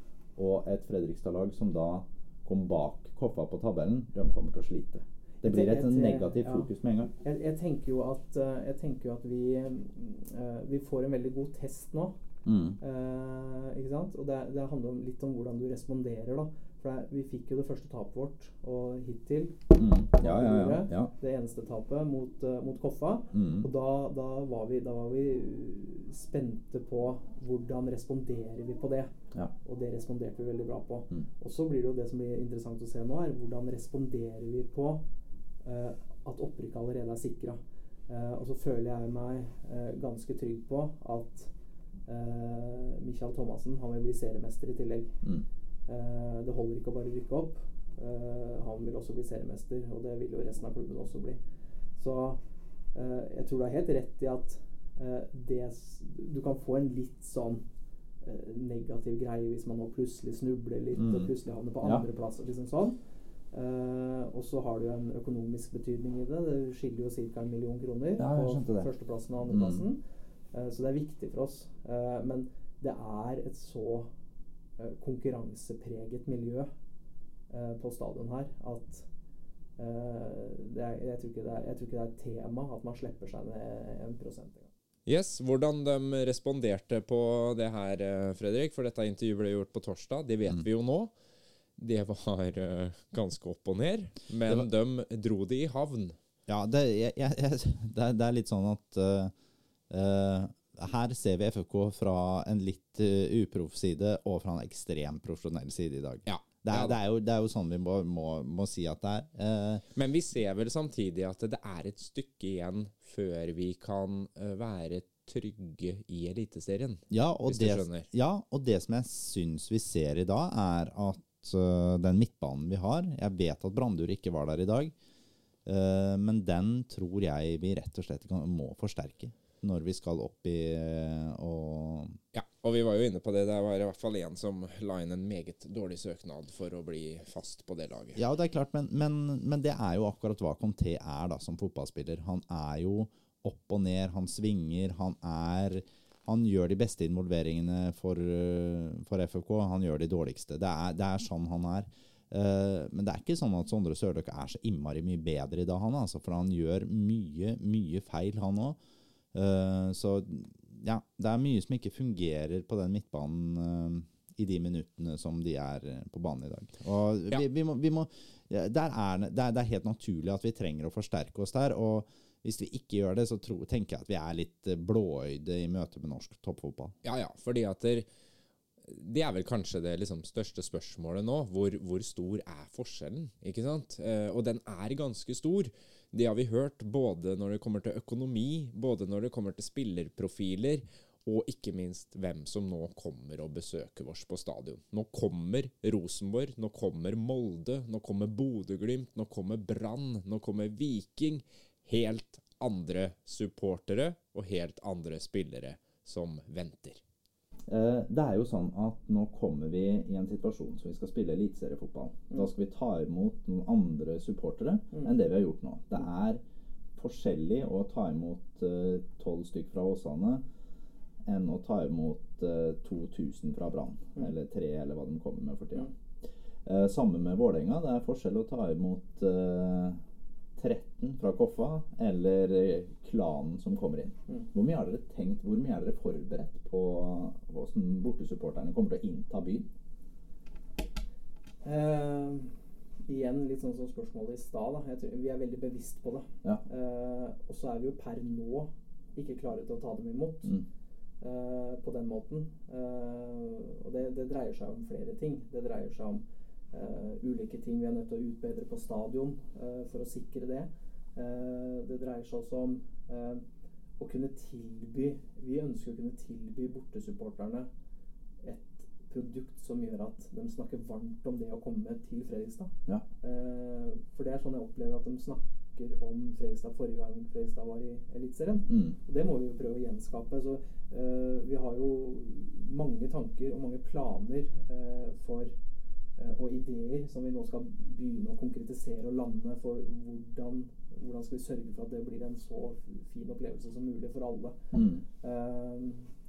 og et Fredrikstad-lag som da kom bak Koppa på tabellen, de kommer til å slite. Det blir et negativt fokus med en gang. Jeg, jeg tenker jo at, eh, jeg tenker jo at vi, eh, vi får en veldig god test nå. Mm. Uh, ikke sant? Og det, det handler litt om hvordan du responderer, da. For vi fikk jo det første tapet vårt, og hittil Mm. Ja, ja, ja. ja. det eneste tapet mot, uh, mot Koffa. Mm. Og da, da, var vi, da var vi uh, spente på hvordan responderer vi på det. ja. Og det responderte vi veldig bra på. Mm. Og så blir det jo det som blir interessant å se nå, er hvordan responderer vi på uh, at opprykket allerede er sikra. og så føler jeg meg eh, ganske trygg på at uh, Michael Thomassen han vil bli seriemester i tillegg. Mm. Eh, det holder ikke å bare rykke opp. Eh, han vil også bli seriemester, og det vil jo resten av klubben også bli. Så eh, jeg tror du har helt rett i at eh, det Du kan få en litt sånn negativ greie hvis man nå plutselig snubler litt Mm. og plutselig havner på Ja. andreplass. og Liksom sånn. Uh, og så har det jo en økonomisk betydning i det. Det skiller jo ca. en million kroner Ja, på førsteplassen og andreplassen. Eh, så det er viktig for oss. Uh, men det er et så konkurransepreget miljø eh, på stadion her at eh, det er, jeg, tror ikke det er, jeg tror ikke det er tema at man slipper seg ned en prosent engang. Yes, Hvordan de responderte på det her, eh, Fredrik, for dette intervjuet ble gjort på torsdag, det vet Mm. vi jo nå. Det var eh, ganske opp og ned, men de dro det i havn. Ja, det, jeg, jeg, det, er, det er litt sånn at uh, eh, her ser vi FFK fra en litt uh, uproff side og fra en ekstremt profesjonell side i dag. Ja. Det er, det er, jo, det er jo sånn vi må, må, må si at det er. Eh, Men vi ser vel samtidig at det er et stykke igjen før vi kan eh, være trygge i Eliteserien. ja, og Hvis du det, skjønner. ja, og det som jeg syns vi ser i dag, er at uh, den midtbanen vi har Jeg vet at Brandur ikke var der i dag, men den tror jeg vi rett og slett kan, må forsterke når vi skal opp i eh, og Ja, og vi var jo inne på det. Det var i hvert fall en som la inn en meget dårlig søknad for å bli fast på det laget. Ja, det er klart, men, men, men det er jo akkurat hva Conté er da, som fotballspiller. Han er jo opp og ned, han svinger, han er Han gjør de beste involveringene for, øh, for FFK, han gjør de dårligste. Det er, det er sånn han er. Uh, men det er ikke sånn at Sondre Sørløk er så innmari mye bedre i dag, han, altså, for han gjør mye, mye feil, han òg. Så ja, det er mye som ikke fungerer på den midtbanen øh, i de minuttene som de er øh, på banen i dag. Og Ja. vi, vi må, vi må der er, det, er, det er helt naturlig at vi trenger å forsterke oss der. og hvis vi ikke gjør det, så tro, tenker jeg at vi er litt eh, blåøyde i møte med norsk toppfotball. Ja, ja, fordi at der, det er vel kanskje det liksom, største spørsmålet nå. Hvor, hvor, stor er forskjellen? ikke sant? Eh, og den er ganske stor. Det har vi hørt både når det kommer til økonomi, både når det kommer til spillerprofiler, og ikke minst hvem som nå kommer og besøker oss på stadion. Nå kommer Rosenborg, nå kommer Molde, nå kommer Bodø-Glimt, nå kommer Brann, nå kommer Viking. Helt andre supportere og helt andre spillere som venter. Eh, det er jo sånn at nå kommer vi i en situasjon som vi skal spille eliteseriefotball. Da skal vi ta imot noen andre supportere enn det vi har gjort nå. Det er forskjellig å ta imot tolv uh, stykk fra Åsane enn å ta imot uh, 2000 fra Brann, eller tre, eller hva de kommer med for tida. Uh, samme med Vålerenga. Det er forskjell å ta imot 13 fra Koffa eller klanen som kommer inn. Mm. Hvor mye har dere tenkt, hvor mye er dere forberedt på hvordan bortesupporterne kommer til å innta byen? Eh, igjen litt sånn som spørsmålet i stad. Vi er veldig bevisst på det. Ja. Eh, og så er vi jo per nå ikke klare til å ta dem imot Mm. eh, på den måten. Eh, og det, det dreier seg om flere ting. Det dreier seg om eh, ulike ting vi er nødt til å utbedre på stadion eh, for å sikre det. Eh, det dreier seg også om eh, å kunne tilby Vi ønsker å kunne tilby bortesupporterne et produkt som gjør at de snakker varmt om det å komme til Fredrikstad. Ja. Eh, for det er sånn jeg opplever at de snakker om Fredrikstad forrige gang Fredrikstad var i Eliteserien. Mm. Det må vi jo prøve å gjenskape. Så eh, vi har jo mange tanker og mange planer eh, for eh, og ideer som vi nå skal begynne å konkretisere og lande for hvordan, hvordan skal vi sørge for at det blir en så fin opplevelse som mulig for alle. Mm. Uh,